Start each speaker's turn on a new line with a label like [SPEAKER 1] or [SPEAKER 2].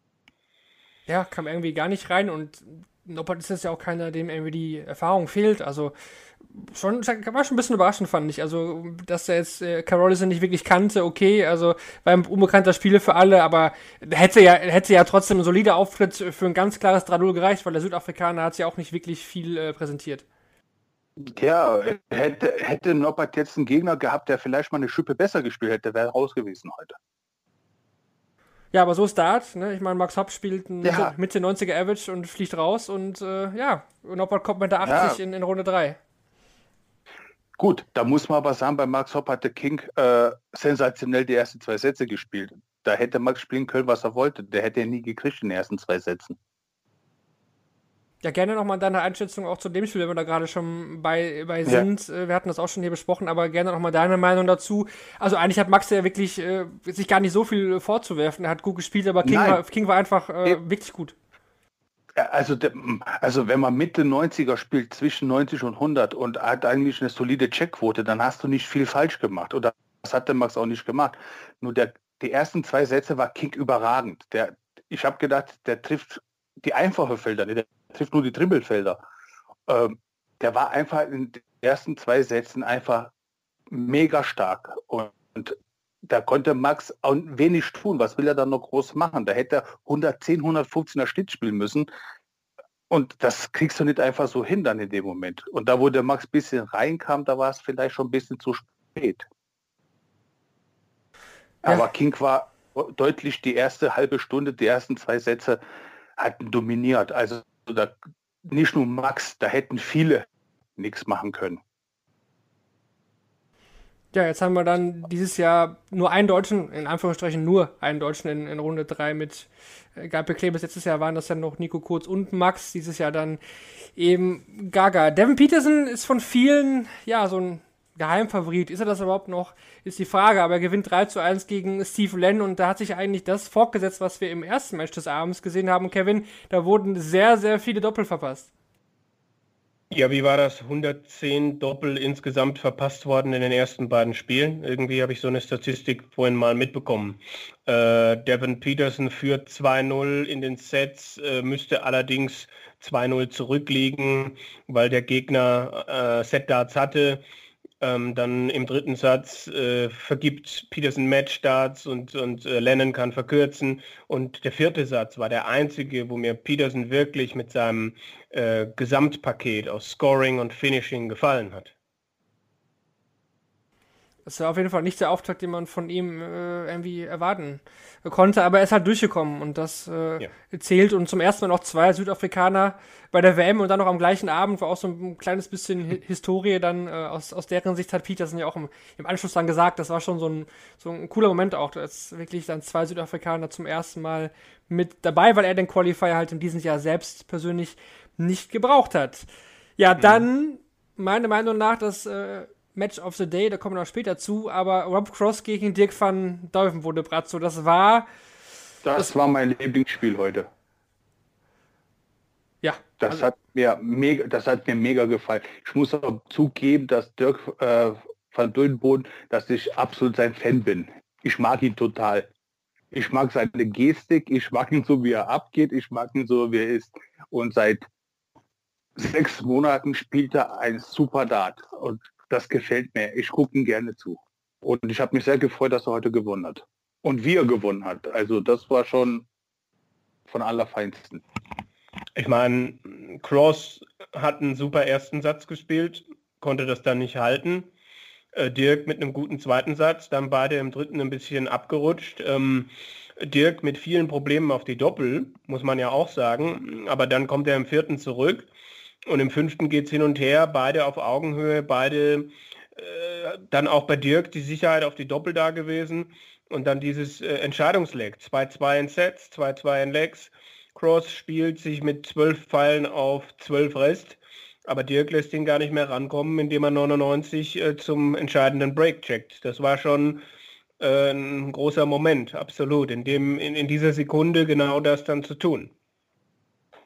[SPEAKER 1] Ja, kam irgendwie gar nicht rein und Norbert ist jetzt ja auch keiner, dem irgendwie die Erfahrung fehlt. Also schon, war schon ein bisschen überraschend, fand ich. Also, dass er jetzt äh, Carolison nicht wirklich kannte, okay, also war ein unbekannter Spieler für alle, aber hätte ja, hätte ja trotzdem ein solider Auftritt für ein ganz klares 3 gereicht, weil der Südafrikaner hat ja auch nicht wirklich viel äh, präsentiert.
[SPEAKER 2] Ja, hätte, hätte Norbert jetzt einen Gegner gehabt, der vielleicht mal eine Schippe besser gespielt hätte, wäre raus gewesen heute.
[SPEAKER 1] Ja, aber so ist Dart. Ne? Ich meine, Max Hopp spielt ein ja. Mitte 90er Average und fliegt raus und äh, ja, Norbert kommt mit der 80 ja. in, in Runde 3.
[SPEAKER 2] Gut, da muss man aber sagen, bei Max Hopp hatte King äh, sensationell die ersten zwei Sätze gespielt. Da hätte Max spielen können, was er wollte. Der hätte er nie gekriegt in den ersten zwei Sätzen.
[SPEAKER 1] Ja, gerne nochmal deine Einschätzung auch zu dem Spiel, wenn wir da gerade schon bei, bei sind. Ja. Äh, wir hatten das auch schon hier besprochen, aber gerne nochmal deine Meinung dazu. Also eigentlich hat Max ja wirklich äh, sich gar nicht so viel vorzuwerfen. Er hat gut gespielt, aber King, war, King war einfach äh, wirklich gut.
[SPEAKER 2] Also, also wenn man Mitte 90er spielt, zwischen 90 und 100 und hat eigentlich eine solide Checkquote, dann hast du nicht viel falsch gemacht. Oder das hat der Max auch nicht gemacht. Nur der, die ersten zwei Sätze war King überragend. Der, ich habe gedacht, der trifft die einfachen Felder, der trifft nur die Trimbelfelder. Ähm, der war einfach in den ersten zwei Sätzen einfach mega stark. Und, und da konnte Max auch wenig tun. Was will er dann noch groß machen? Da hätte er 110, 115er Schnitt spielen müssen. Und das kriegst du nicht einfach so hin dann in dem Moment. Und da, wo der Max ein bisschen reinkam, da war es vielleicht schon ein bisschen zu spät. Ja. Aber King war deutlich die erste halbe Stunde, die ersten zwei Sätze hatten dominiert. Also da, nicht nur Max, da hätten viele nichts machen können.
[SPEAKER 1] Ja, jetzt haben wir dann dieses Jahr nur einen Deutschen, in Anführungsstrichen nur einen Deutschen in, in Runde 3 mit äh, Gabriel Klebes. Letztes Jahr waren das dann noch Nico Kurz und Max, dieses Jahr dann eben Gaga. Devin Peterson ist von vielen, ja, so ein Geheimfavorit. Ist er das überhaupt noch? Ist die Frage. Aber er gewinnt 3 zu 1 gegen Steve Len und da hat sich eigentlich das fortgesetzt, was wir im ersten Match des Abends gesehen haben. Kevin, da wurden sehr, sehr viele Doppel verpasst.
[SPEAKER 3] Ja, wie war das? 110 Doppel insgesamt verpasst worden in den ersten beiden Spielen. Irgendwie habe ich so eine Statistik vorhin mal mitbekommen. Äh, Devin Peterson führt 2-0 in den Sets, äh, müsste allerdings 2-0 zurückliegen, weil der Gegner äh, Set-Darts hatte. Ähm, dann im dritten Satz äh, vergibt Peterson Matchstarts und, und äh, Lennon kann verkürzen. Und der vierte Satz war der einzige, wo mir Peterson wirklich mit seinem äh, Gesamtpaket aus Scoring und Finishing gefallen hat.
[SPEAKER 1] Das war auf jeden Fall nicht der Auftrag, den man von ihm äh, irgendwie erwarten konnte, aber er ist halt durchgekommen und das äh, ja. zählt und zum ersten Mal noch zwei Südafrikaner bei der WM und dann noch am gleichen Abend war auch so ein kleines bisschen Historie dann äh, aus, aus deren Sicht hat Peterson ja auch im, im Anschluss dann gesagt, das war schon so ein, so ein cooler Moment auch, dass wirklich dann zwei Südafrikaner zum ersten Mal mit dabei, weil er den Qualifier halt in diesem Jahr selbst persönlich nicht gebraucht hat. Ja, mhm. dann meiner Meinung nach das äh, Match of the Day, da kommen wir noch später zu, aber Rob Cross gegen Dirk van Duivenbode Brazzo, das war.
[SPEAKER 2] Das, das war mein Lieblingsspiel heute.
[SPEAKER 1] Ja.
[SPEAKER 2] Das also, hat mir mega, das hat mir mega gefallen. Ich muss auch zugeben, dass Dirk äh, van Duivenbode, dass ich absolut sein Fan bin. Ich mag ihn total. Ich mag seine Gestik, ich mag ihn so, wie er abgeht, ich mag ihn so, wie er ist. Und seit sechs Monaten spielt er ein super Dart und das gefällt mir. Ich gucke ihm gerne zu. Und ich habe mich sehr gefreut, dass er heute gewonnen hat. Und wie er gewonnen hat. Also das war schon von allerfeinsten.
[SPEAKER 3] Ich meine, Cross hat einen super ersten Satz gespielt, konnte das dann nicht halten. Äh, Dirk mit einem guten zweiten Satz, dann beide im dritten ein bisschen abgerutscht. Ähm, Dirk mit vielen Problemen auf die Doppel, muss man ja auch sagen. Aber dann kommt er im vierten zurück und im fünften geht es hin und her, beide auf Augenhöhe, beide äh, dann auch bei Dirk die Sicherheit auf die Doppel da gewesen. Und dann dieses äh, Entscheidungsleck, 2-2 in Sets, 2-2 in Legs. Cross spielt sich mit zwölf Pfeilen auf zwölf Rest. Aber Dirk lässt ihn gar nicht mehr rankommen, indem er 99 äh, zum entscheidenden Break checkt. Das war schon äh, ein großer Moment, absolut, in, dem, in, in dieser Sekunde genau das dann zu tun.